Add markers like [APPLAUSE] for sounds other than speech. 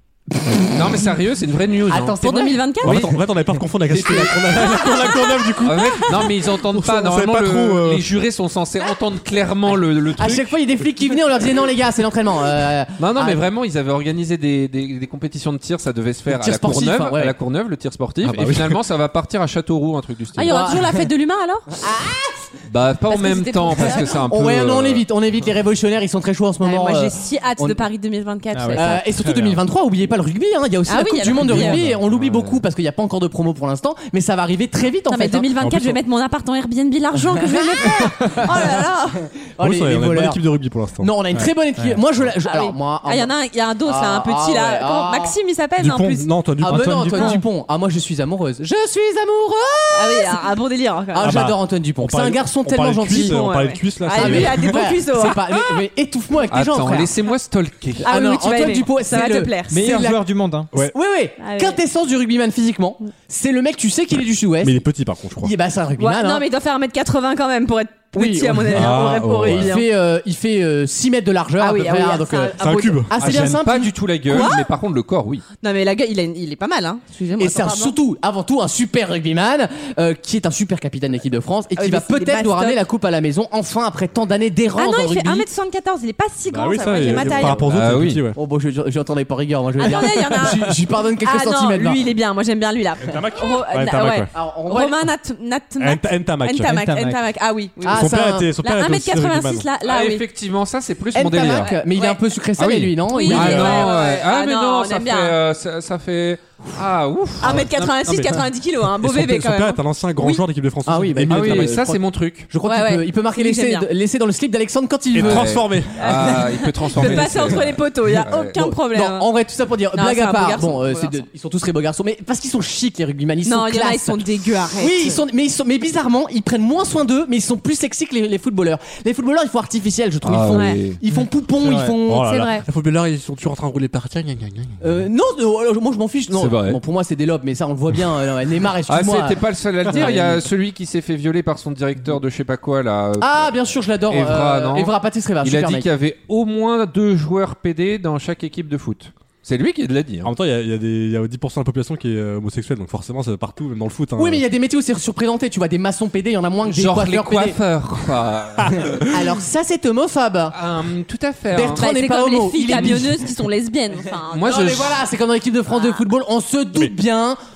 Non, mais sérieux, c'est une vraie news. hein. Attends, c'est Pour vrai 2024 En fait, on- en fait, on avait peur de confondre avec la cité de la Courneuve- [LAUGHS] la Courneuve, du coup. Ah, mec, non, mais ils entendent pas. savait Normalement, pas le- trop, euh. les jurés sont censés entendre clairement le, le À truc. chaque fois, il y a des flics qui venaient, on leur disait non, les gars, c'est l'entraînement. Euh, Non, non, Ah. mais vraiment, ils avaient organisé des, des- des compétitions de tir. Ça devait se faire à tir la, sportif, Courneuve, hein, ouais. à la Courneuve, le tir sportif. Ah bah et oui. finalement, ça va partir à Châteauroux, un truc du style. Ah, il y Bah. aura toujours la fête de l'humain [LAUGHS] alors Bah, pas Parce en que même c'était temps, trop parce cher. que c'est un peu. on, ouais, non, on euh, évite, on évite les révolutionnaires, ils sont très chauds en ce Ouais, moment. Moi euh, j'ai si hâte on- de Paris 2024. Ah ça. ouais, Euh, et surtout 2023, oubliez pas le rugby, hein. il y a aussi Ah la oui, il y Coupe a du le Monde de rugby, rugby, hein. et on l'oublie Ouais. beaucoup parce qu'il n'y a pas encore de promo pour l'instant, mais ça va arriver très vite en Non, mais fait. hein. 2024, je vais mettre mon appart en Airbnb, l'argent [LAUGHS] que je vais me faire. Oh là là Oh, En les- plus, on a- les on a une bonne voleurs. équipe de rugby pour l'instant. Non, on a une très bonne équipe. Moi, je, la- je- Ah alors oui. moi, Ah, il y en a un, il y a un dos là, un Ah, petit ah, là. ouais, Comment- ah. Maxime, il s'appelle Dupont, en plus. non, toi, Dupont. Ah ben non, Antoine Dupont. Antoine Dupont. Ah moi, je suis amoureuse. Je suis amoureuse. Ah oui, un, un bon délire. encore. Ah, bah, j'adore Antoine Dupont. On C'est un parlait- garçon on tellement parlait de gentil. cuisses, euh. On Ouais, parlait ouais. de cuisses là. Ah, ça lui, y est. il a des bons Frère, cuisseaux. c'est pas- mais- mais étouffe-moi avec tes gens, Attends, frère. laissez-moi stalker. Ah Ah oui, non, oui, tu vas Antoine aimer. Dupont, ça c'est va le- te plaire. Meilleur la- joueur du monde, hein. Ouais. Oui, oui. Ah oui. Mm. Quintessence du rugbyman physiquement. C'est le mec, tu sais qu'il est du sud-ouest. Mais il est petit par contre, je crois. Il est bah, c'est un Ouais, rugbyman. non, hein. mais il doit faire 1m80 quand même pour être Oui, petit, à mon avis. Ah, on aurait pour oh, Et lui, il hein. fait, euh, il fait euh, 6 mètres de largeur Ah à oui, peu ah près, oui, hein, ah, donc, ça- euh, C'est un beau- cube. Bah Ah, Ah, c'est bien j'aime simple. pas il- du tout la gueule, mais par contre, le corps, oui. Non, mais la gueule, il, est- il est pas mal, hein. Excusez-moi. Et c'est un- pardon. surtout, avant tout, un super rugbyman euh, qui est un super capitaine d'équipe de France et Ah qui oui, va mais c'est des peut-être nous bastos. ramener la coupe à la maison enfin après tant d'années Ah d'errance non, dans le il fait rugby. 1m74, il est pas si grand, Bah oui, ça, moi, ça, j'ai et- le par matériel. rapport aux Ah autres, oui. c'est petit, ouais. Oh bon, je j'entendais pas rigueur, moi je veux dire. Attendez, Ah il y en a un. J'y pardonne quelques Ah non, centimètres. lui, là. il est bien. Moi, j'aime bien lui, là. après. Ntamak Ro- Ouais, na- Ntamak, ouais. Alors, on va- Romain Nat- Natmak. Ent- Entamac. Ntamak, Ntamak. Ntamak. Ah oui. oui, oui. Ah, Son ça, père était son père Là, était aussi rugbyman. 1m86, là, là, Ah, oui. effectivement, ça, c'est plus Ed mon délire. Tamak, mais il est un peu sucré salé Ah oui. lui, non Oui, Il est- Ah ouais, ouais, non, ouais. ouais. ah Ah mais non, non, on ça aime fait, bien. euh, ça, ça fait ah ouf. 1m86, Non, mais- 90 kilos, un Et beau son bébé père- quand Son père même. est un ancien grand Oui. joueur d'équipe de France. Ah oui, bah, Émile Ah oui, Émile euh, mais Ntamak. ça c'est mon truc. Je crois Ouais, qu'il ouais. peut, il peut marquer Oui, l'essai j'aime bien. l'essai dans le slip d'Alexandre quand il Et veut. trans- transformé. Ah, [LAUGHS] il peut Il transformer. peut passer les- entre les poteaux, il y a Ouais. aucun Bon, problème. non, en vrai, tout ça pour dire, Non, blague c'est à un beau part, garçon, bon, euh, beau c'est de- garçon. ils sont tous très beaux garçons, mais parce qu'ils sont chics les rugbyman, ils Non, sont il y en a, ils classe. sont dégueux, arrête. Oui, ils sont, mais, ils sont, mais bizarrement, ils prennent moins soin d'eux, mais ils sont plus sexy que les, les footballeurs. Les footballeurs, ils font artificiel, je trouve. Ah ils, font, oui. ils font poupon, ils font. Oh là C'est là. vrai. Les footballeurs, ils sont toujours en train de rouler par terre. Euh, non, euh, moi je m'en fiche. Non, C'est vrai. bon, pour moi c'est des lobes, mais ça on le voit bien. euh, non, Neymar, Ah, excuse-moi. Euh, c'était pas le seul à le dire. Il y a celui qui s'est fait violer par son directeur de je sais pas quoi là. Ah, bien sûr, je l'adore. Evra, euh, non Evra Patisreva, il a super dit mec. qu'il y avait au moins deux joueurs PD dans chaque équipe de foot. C'est lui qui l'a dit. En hein. même temps, il y a- il y, a des- il y a 10% de la population qui est euh, homosexuelle, donc forcément, c'est partout, même dans le foot. hein. Oui, mais il y a des métiers où c'est surprésenté. Tu vois, des maçons PD, il y en a moins que des Genre les coiffeurs PD. coiffeurs. [LAUGHS] quoi. [LAUGHS] Alors ça, c'est homophobe. Hum, tout à fait. hein. Bertrand- Bah, n'est c'est pas comme les homo, filles il est bi. camionneuses qui sont lesbiennes. Enfin, Moi, non, je- Ah. mais voilà, c'est comme dans l'équipe de France de football, on se doute Mais- bien.